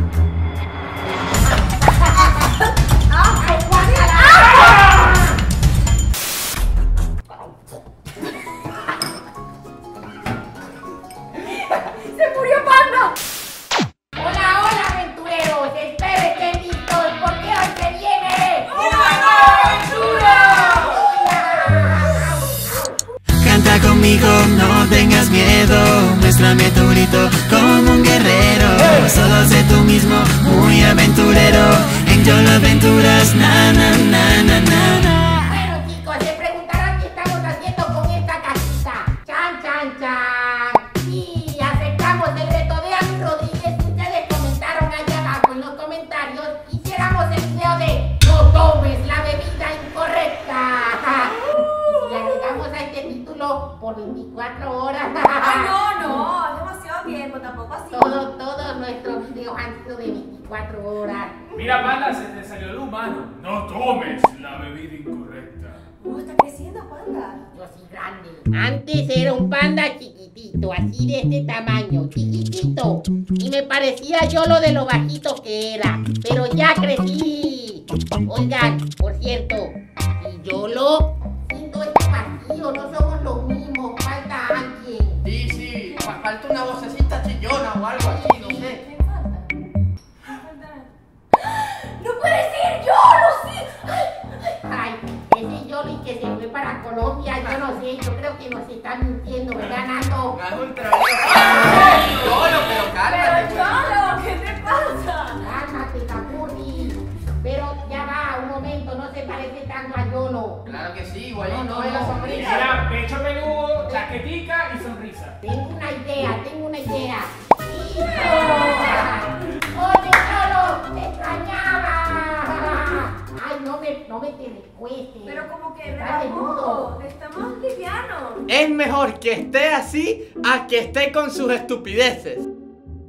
¡Ay, guácala! ¡Se murió Panda! Hola, hola, aventureros. Espero estén listos porque hoy se viene. ¡Una aventura! Canta conmigo, no tengas miedo. Muéstrame tu grito como un guerrero. Solo sé tú mismo, muy aventurero. En Yolo Aventuras, na na na na na na. Bueno chicos, se preguntarán qué estamos haciendo con esta casita. Chan, chan, chan. Sí, aceptamos el reto de Ami Rodríguez. Ustedes comentaron allá abajo en los comentarios. Hiciéramos el video de no tomes la bebida incorrecta. Y le agregamos a este título por 24 horas. Ay, no, no, es demasiado tiempo, tampoco así. Todos, todos nuestros videos han sido de 24 horas. Mira, panda, se te salió el humano. No tomes la bebida incorrecta. Uh, está creciendo, Panda. Yo soy grande. Antes era un panda chiquitito, así de este tamaño, chiquitito. Y me parecía yo lo de lo bajito que era. Pero ya crecí. Oigan, por cierto, y yo lo siento este partido, no somos los mismos, falta alguien. Sí, sí, fa- falta una vocecita chillona o algo así, no sé. ¿Quién falta? ¿Quién falta? ¡No puede ser! ¡Yo no sé! Ay, Ay, ese Yoli que se fue para Colombia, yo no sé, yo creo que nos están mintiendo, ¿verdad, Nato? Haz un trabajo. ¡Ay, Yolo, pero ay. cálmate, ¡Pero pues. Cholo! ¿Qué te pasa? Cálmate, Capurri. Pero ya va, un momento, no se parece tanto a Yolo. Claro que sí, igual no, No, no, es no. la sombrilla. Mira, pecho peludo, chaquetica y sonrisa. Tengo una idea, tengo una idea. ¡Hijo! ¡Oye, Yolo! ¡Te extrañaba! Ay, no me, no me te recuestes. Pero como que Está desnudo. relajó. Está más liviano. Es mejor que esté así a que esté con sus estupideces.